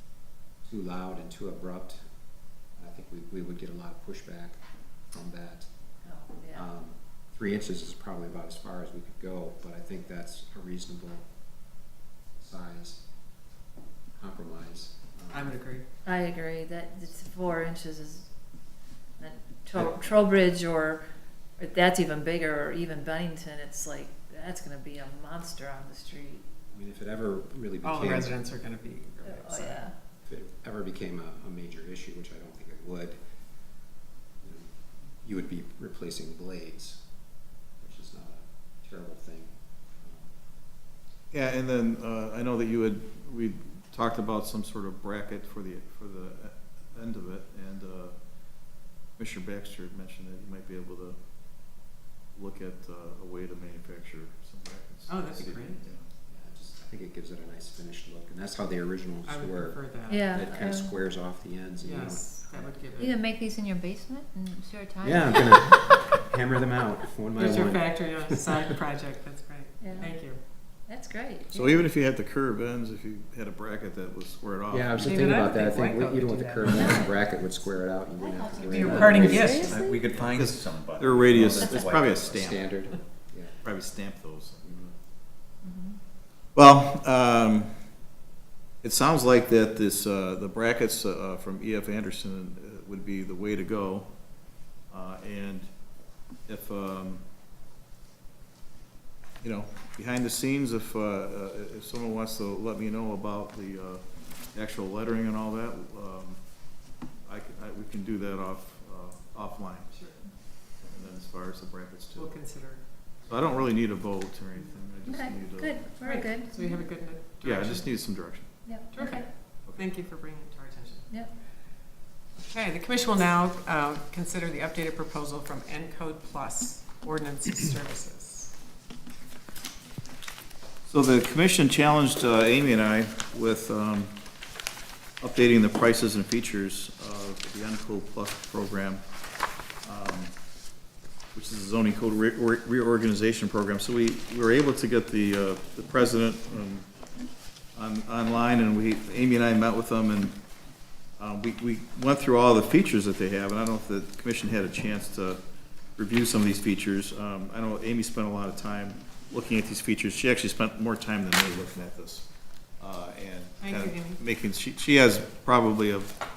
too loud and too abrupt. I think we, we would get a lot of pushback from that. Oh, yeah. Um, three inches is probably about as far as we could go, but I think that's a reasonable size compromise. Um, I would agree. I agree that it's four inches is, that Tro- Trowbridge or, or that's even bigger, or even Bennington, it's like, that's gonna be a monster on the street. I mean, if it ever really All the became, if residents are gonna be. really Oh, upset. yeah. it ever became a, a major issue, which I don't think it would, you know, you would be replacing blades, which is not a terrible thing. Um, Yeah, and then, uh, I know that you had, we talked about some sort of bracket for the, for the end of it, and, uh, Mr. Baxter had mentioned that you might be able to look at, uh, a way to manufacture some brackets. Oh, that'd be great. Yeah. Yeah, just, I think it gives it a nice finished look, and that's how the originals I would were. prefer that. um, Yeah. That kind uh, of squares off the ends, and you don't Yes, that would give You can it. make these in your basement and share time? Yeah, I'm gonna hammer them out one by There's your one. factory on the side project, that's great. Yeah. Thank you. That's great. So even if you had the curve ends, if you had a bracket that was squared off. Yeah, I was just David, thinking I about don't that. I think think Wyco we- even would with do the that. curve, the bracket would square it out. You wouldn't have to worry Your about parting it. gift. Seriously? Uh, We could find somebody. Their radius, Well, there's white probably a person. stamp. Standard, yeah. Probably stamp those. Mhm. Well, um, it sounds like that this, uh, the brackets, uh, from EF Anderson uh, would be the way to go. Uh, and if, um, you know, behind the scenes, if, uh, uh, if someone wants to let me know about the, uh, actual lettering and all that, um, I can, I, we can do that off, uh, offline. Sure. And then as far as the brackets too. We'll consider. So I don't really need a vote or anything, I Okay, just need a. good, very Right, good. Mm-hmm. So we have a good direction. Yeah, I just need some direction. Yep, Terrific. okay, Thank you for bringing it to our attention. yep. Okay, the commission will now uh, consider the updated proposal from Encode Plus Ordinance Services. So the commission challenged uh, Amy and I with um, updating the prices and features of the Uncool Plus program, um, which is a zoning code re- re- reorganization program. So we, we were able to get the, uh, the president um, on, online, and we, Amy and I met with them, and uh, we, we went through all the features that they have, and I don't know if the commission had a chance to review some of these features. Um, I know Amy spent a lot of time looking at these features. She actually spent more time than me looking at this. uh, And Thank you, kind Amy. of making, she, she has probably a, uh,